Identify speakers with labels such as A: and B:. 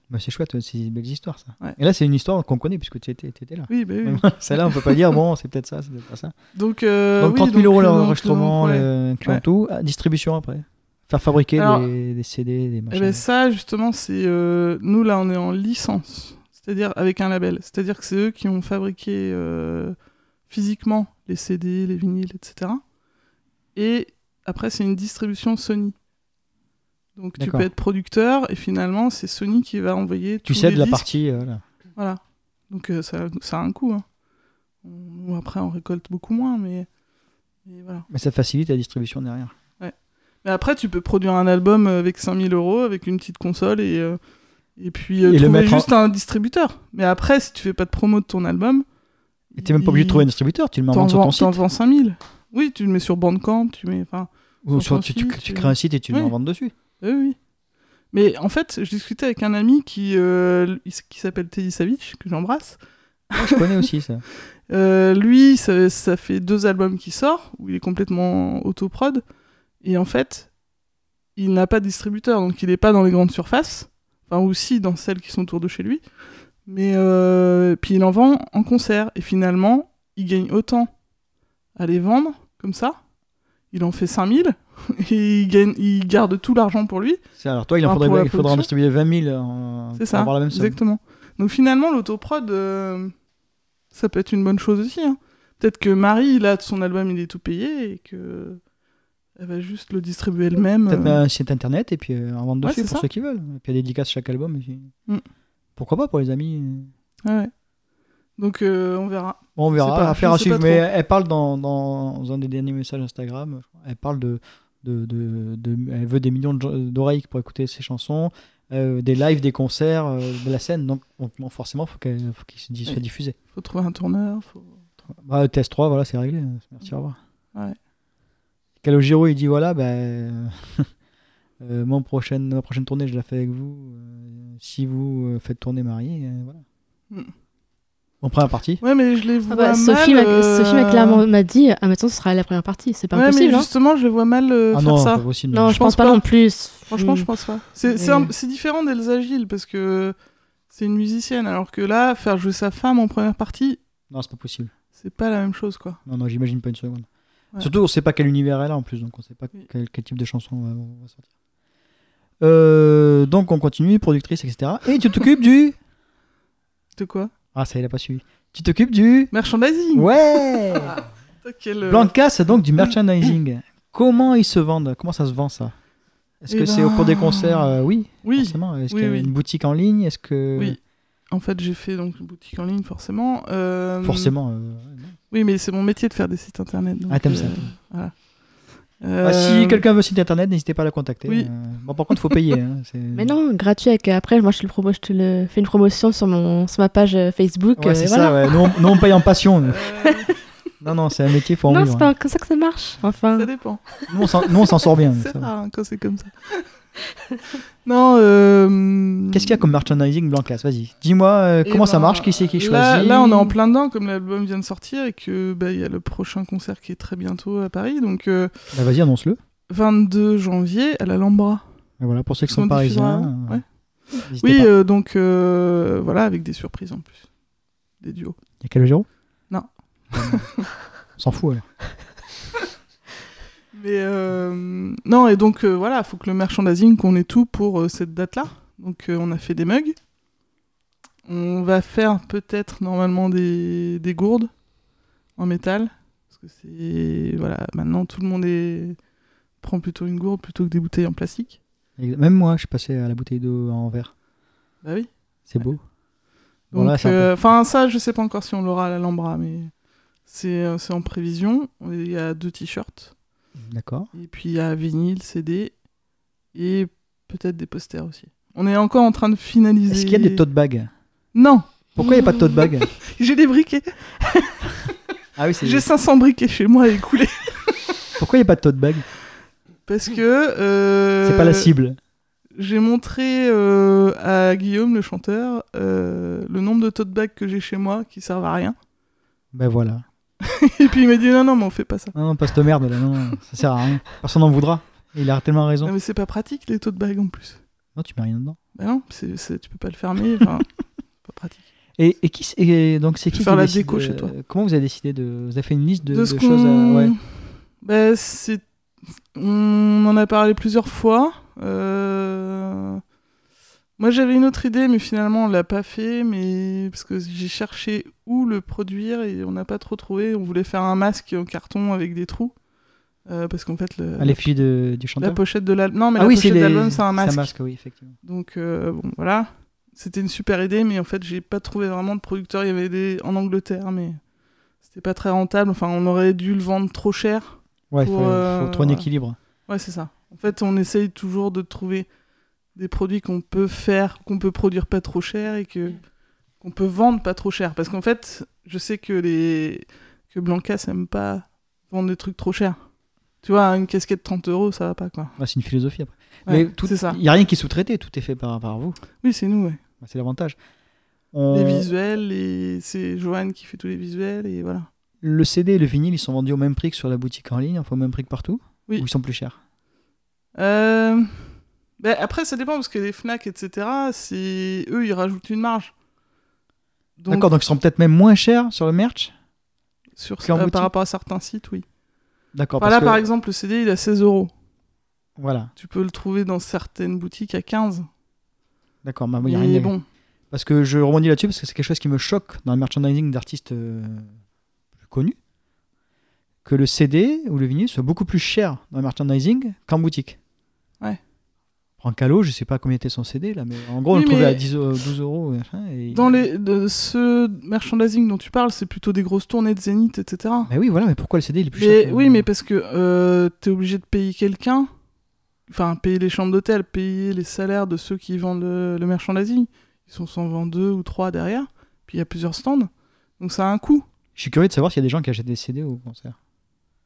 A: Bah, c'est chouette, c'est des belles histoires ça.
B: Ouais.
A: Et là, c'est une histoire qu'on connaît puisque tu étais, t'étais là.
B: Oui, bah oui.
A: Celle-là, on peut pas dire, bon, c'est peut-être ça, c'est peut-être pas ça.
B: Donc, euh,
A: donc
B: oui,
A: 30 000 euros
B: donc, donc,
A: l'enregistrement,
B: donc, ouais.
A: le- incluant
B: Ouais.
A: tout, Ah, distribution après. Faire fabriquer
B: Alors,
A: des, des CD, des
B: Eh
A: machins.
B: ben ça, justement, c'est euh, nous là, on est en licence, c'est-à-dire avec un label. C'est-à-dire que c'est eux qui ont fabriqué euh, physiquement les CD, les vinyles, etc. Et après, c'est une distribution Sony. Donc tu
A: D'accord.
B: peux être producteur et finalement, c'est Sony qui va envoyer.
A: tu
B: tous
A: cèdes
B: les
A: la
B: disques.
A: partie. euh, voilà.
B: Voilà. Donc euh, ça, ça a un coût. hein. Nous, après, on récolte beaucoup moins, mais, mais voilà.
A: Mais ça facilite la distribution derrière.
B: Mais après, tu peux produire un album avec 5000 euros, avec une petite console et, euh, et puis euh,
A: Et le
B: trouver
A: mettre en-
B: juste un distributeur. Mais après, si tu fais pas de promo de ton album.
A: Et t'es même pas obligé de trouver un distributeur, tu le mets en vente sur
B: T'en
A: ton
B: vends- t'en
A: site.
B: vends 5000. Oui, tu le mets sur Bandcamp, tu mets. Enfin,
A: Ou
B: sur
A: sur-
B: ton
A: tu, tu-
B: site,
A: tu
B: tu-
A: crées un site et tu le mets
B: Oui.
A: en vente dessus.
B: oui, oui. Mais en fait, je discutais avec un ami qui, euh, qui s'appelle Teddy Savich, que j'embrasse.
A: Je connais aussi ça.
B: Euh, lui, ça, ça fait deux albums qu'il sort, où il est complètement autoprod. Et en fait, il n'a pas de distributeur, donc il n'est pas dans les grandes surfaces. Enfin, aussi dans celles qui sont autour de chez lui. Mais euh, puis il en vend en concert. Et finalement, il gagne autant à les vendre, comme ça. Il en fait 5000. Et il, gagne, il garde tout l'argent pour lui.
A: C'est- Alors toi, il, en
B: Ah,
A: faudrait,
B: pour la
A: il faudra en
B: production.
A: distribuer 20 000 en-
B: C'est
A: pour
B: ça.
A: avoir la même somme.
B: Exactement. Donc finalement, l'autoprod, euh, ça peut être une bonne chose aussi. hein. Peut-être que Marie, là, de son album, il est tout payé et que elle va juste le distribuer elle-même.
A: Peut-être
B: euh.
A: un site internet et puis euh, en vente
B: Ouais,
A: dessus
B: c'est
A: pour
B: ça.
A: ceux qui veulent. Et puis il y a des dédicaces chaque album. et puis-
B: Mm.
A: Pourquoi pas pour les amis euh.
B: Ouais, ouais. Donc euh, on verra.
A: Bon, on verra.
B: pas-
A: à faire
B: je
A: à
B: sais
A: suivre.
B: pas
A: Mais
B: trop.
A: elle parle dans, dans un des derniers messages Instagram. Elle parle de, de, de, de- elle veut des millions de gens- d'oreilles pour écouter ses chansons, euh, des lives, des concerts, euh, de la scène. Donc bon, bon, forcément, faut qu'elle faut qu'il se dise- soit
B: Oui.
A: diffusé.
B: Faut trouver un tourneur. faut-
A: Bah, test 3, voilà, c'est réglé. Merci, au revoir.
B: Ouais.
A: Calogero, il dit voilà, ben, euh, mon prochaine, ma prochaine tournée, je la fais avec vous. euh, si vous euh, faites tourner Marie, euh, voilà.
B: Mm.
A: On prend la partie.
B: Ouais, mais je les vois
C: Ah bah,
B: mal.
C: Sophie m'a
B: euh,
C: Sophie m'a clairement m'a dit ah maintenant ce sera la première partie c'est pas
B: Ouais, mais
C: impossible hein.
B: justement, je les vois mal euh,
A: ah
B: faire
A: non,
B: ça.
A: pas possible.
C: non je, pense pas, non plus
B: Franchement, je
C: Hmm.
B: pense pas. C'est c'est un- c'est différent d'Elsa Gilles parce que c'est une musicienne, alors que là, faire jouer sa femme en première partie,
A: Non, c'est pas possible.
B: c'est pas la même chose, quoi.
A: Non, non, j'imagine pas une seconde.
B: Ouais.
A: Surtout, on sait pas quel univers elle a en plus, donc on sait pas
B: Oui.
A: quel, quel type de chanson on va, on va sortir. Euh, donc on continue, productrice, etc. Et tu t'occupes du.
B: De quoi
A: Ah, ça, il a pas suivi. Tu t'occupes du.
B: Merchandising
A: Ouais
B: Toi, quel, euh,
A: Blanca, c'est donc du merchandising. Comment ils se vendent Comment ça se vend ça Est-ce
B: Eh
A: que c'est au cours des
B: ben,
A: concerts Euh, Oui,
B: Oui,
A: forcément. Est-ce
B: oui,
A: qu'il y a
B: oui.
A: une boutique en ligne Est-ce que.
B: oui. En fait, j'ai fait donc une boutique en ligne, forcément. Euh,
A: Forcément. euh, non.
B: Oui, mais c'est mon métier de faire des sites internet. donc,
A: Ah, t'aimes ça,
B: euh,
A: toi.
B: Voilà.
A: Ah,
B: Euh,
A: si quelqu'un veut site internet, n'hésitez pas à la contacter.
B: oui.
A: Euh, Bon, par contre, faut payer. hein, c'est-
C: mais non gratuit avec après moi je te le promo- je te le fais une promotion sur mon sur ma page euh, Facebook
A: Ouais,
C: euh,
A: c'est
C: voilà.
A: ça, ouais. Nous, on- nous, on paye en passion. nous.
B: euh,
A: Non, non, c'est un métier, faut en
C: non
A: vivre.
C: c'est
A: hein.
C: pas comme ça que ça marche enfin
B: ça dépend.
A: Nous, on s'en- nous, on s'en sort bien.
B: C'est
A: Ah, ça va.
B: rare hein, quand c'est comme ça. non. euh,
A: Qu'est-ce qu'il y a comme merchandising Blancas Vas-y, dis-moi euh,
B: Eh
A: comment ça
B: ben,
A: marche, qui c'est qui choisit
B: là, là, on est en plein dedans, comme l'album vient de sortir et que bah, il y a le prochain concert qui est très bientôt à Paris. Donc, euh,
A: Bah, Vas-y, annonce-le.
B: 22 janvier à la Lambra.
A: Et Voilà, pour ceux qui
B: Qu'on
A: sont
B: diffusera
A: parisiens.
B: avant,
A: euh,
B: ouais.
A: n'hésitez
B: Oui,
A: pas.
B: euh, donc euh, voilà, avec des surprises en plus. Des duos.
A: Il y a Calogero
B: Non.
A: Ah, non. On s'en fout alors.
B: Mais euh, non, et donc euh, voilà, faut que le merchandising, qu'on ait tout pour euh, cette date-là. Donc euh, on a fait des mugs. On va faire peut-être normalement des, des gourdes en métal. Parce que c'est. Voilà, maintenant tout le monde est... prend plutôt une gourde plutôt que des bouteilles en plastique.
A: Et Même moi, je suis passé à la bouteille d'eau en verre.
B: Bah oui.
A: C'est beau.
B: Donc,
A: Voilà, c'est un peu-
B: euh, enfin, ça, je sais pas encore si on l'aura à l'Alhambra, mais c'est euh, c'est en prévision. Il y a deux t-shirts.
A: D'accord.
B: Et puis il y a vinyle, CD et peut-être des posters aussi. On est encore en train de finaliser.
A: Est-ce qu'il y a des tote bags
B: Non,
A: Pourquoi il n'y a pas de tote bag
B: j'ai des briquets.
A: Ah oui, c'est
B: J'ai 500 briquets chez moi à écouler.
A: Pourquoi il n'y a pas de tote bag
B: Parce que. euh,
A: C'est pas la cible.
B: J'ai montré euh, à Guillaume, le chanteur, euh, le nombre de tote bags que j'ai chez moi qui servent à rien.
A: Ben voilà.
B: Et puis il m'a dit non, non, mais on fait pas ça.
A: Non, non, pas cette merde là, non, non, ça sert à rien. Personne n'en voudra. Et il a tellement
B: Non,
A: raison.
B: mais c'est pas pratique les tote bags en plus.
A: Non, tu mets rien dedans.
B: Bah non, c'est- c'est- tu peux pas le fermer. enfin, c'est pas pratique.
A: Et, et qui c'est- et donc c'est
B: Je
A: qui
B: vais
A: qui
B: faire la
A: décide,
B: déco chez
A: euh,
B: toi.
A: Comment vous avez décidé de vous avez fait une liste de,
B: De ce
A: de choses à-
B: qu'on-
A: ouais.
B: Bah, c'est On en a parlé plusieurs fois. Euh, Moi, j'avais une autre idée, mais finalement, on l'a pas fait. Mais parce que j'ai cherché où le produire et on n'a pas trop trouvé. On voulait faire un masque en carton avec des trous, Euh, parce qu'en fait, le-
A: À l'effigie de- du
B: la
A: chanteur.
B: pochette de l'album, non, mais
A: ah
B: la
A: oui, c'est
B: pochette
A: les-
B: d'album, c'est un masque.
A: oui, effectivement.
B: Donc euh, bon, voilà, c'était une super idée, mais en fait, j'ai pas trouvé vraiment de producteur. Il y avait des en Angleterre, mais c'était pas très rentable. Enfin, on aurait dû le vendre trop cher.
A: Ouais,
B: Pour,
A: faut,
B: euh,
A: faut trouver un
B: voilà.
A: équilibre.
B: Ouais, c'est ça. En fait, on essaye toujours de trouver des produits qu'on peut faire, qu'on peut produire pas trop cher et que qu'on peut vendre pas trop cher. Parce qu'en fait, je sais que les que Blanca aime pas vendre des trucs trop chers. Tu vois, une casquette 30 euros, ça va pas quoi.
A: Ouais, Ah, c'est une philosophie après.
B: Ouais,
A: Mais tout,
B: c'est ça.
A: il n'y a rien qui est sous-traité, tout est fait par, par vous.
B: Oui, c'est nous. Ouais.
A: Bah, C'est l'avantage.
B: Les
A: On-
B: visuels, les... c'est Joanne qui fait tous les visuels et voilà.
A: Le CD et le vinyle, ils sont vendus au même prix que sur la boutique en ligne, enfin au même prix que partout
B: Oui.
A: Ou ils sont plus chers
B: Euh, ben, après, ça dépend parce que les Fnac, etc. C'est eux, ils rajoutent une marge. Donc,
A: D'accord, donc ils seront peut-être même moins chers sur le merch
B: sur
A: qu'en
B: euh,
A: boutique.
B: par rapport à certains sites, oui.
A: D'accord,
B: Enfin, là,
A: parce
B: par
A: que-
B: exemple, le CD, il a 16 euros.
A: Voilà,
B: Tu peux le trouver dans certaines boutiques à 15.
A: d'accord, Ah, mais il
B: Mais
A: y a rien à-
B: bon,
A: Parce que je rebondis là-dessus, parce que c'est quelque chose qui me choque dans le merchandising d'artistes euh, plus connus, que le CD ou le vinyle soit beaucoup plus cher dans le merchandising qu'en boutique.
B: Ouais.
A: Prends Calo, je sais pas combien était son CD là, mais en gros on
B: Oui,
A: le trouvait
B: mais-
A: à 10, euros, 12 euros. machin, Et...
B: dans les, de ce merchandising dont tu parles, c'est plutôt des grosses tournées de Zénith, etc.
A: Mais oui, voilà, mais pourquoi le CD il est plus
B: Mais-
A: cher que-
B: oui, mais parce que euh, t'es obligé de payer quelqu'un, enfin payer les chambres d'hôtel, payer les salaires de ceux qui vendent le, le merchandising. Ils sont 122 ou 3 derrière, puis il y a plusieurs stands, donc ça a un coût.
A: Je suis curieux de savoir s'il y a des gens qui achètent des CD au concert.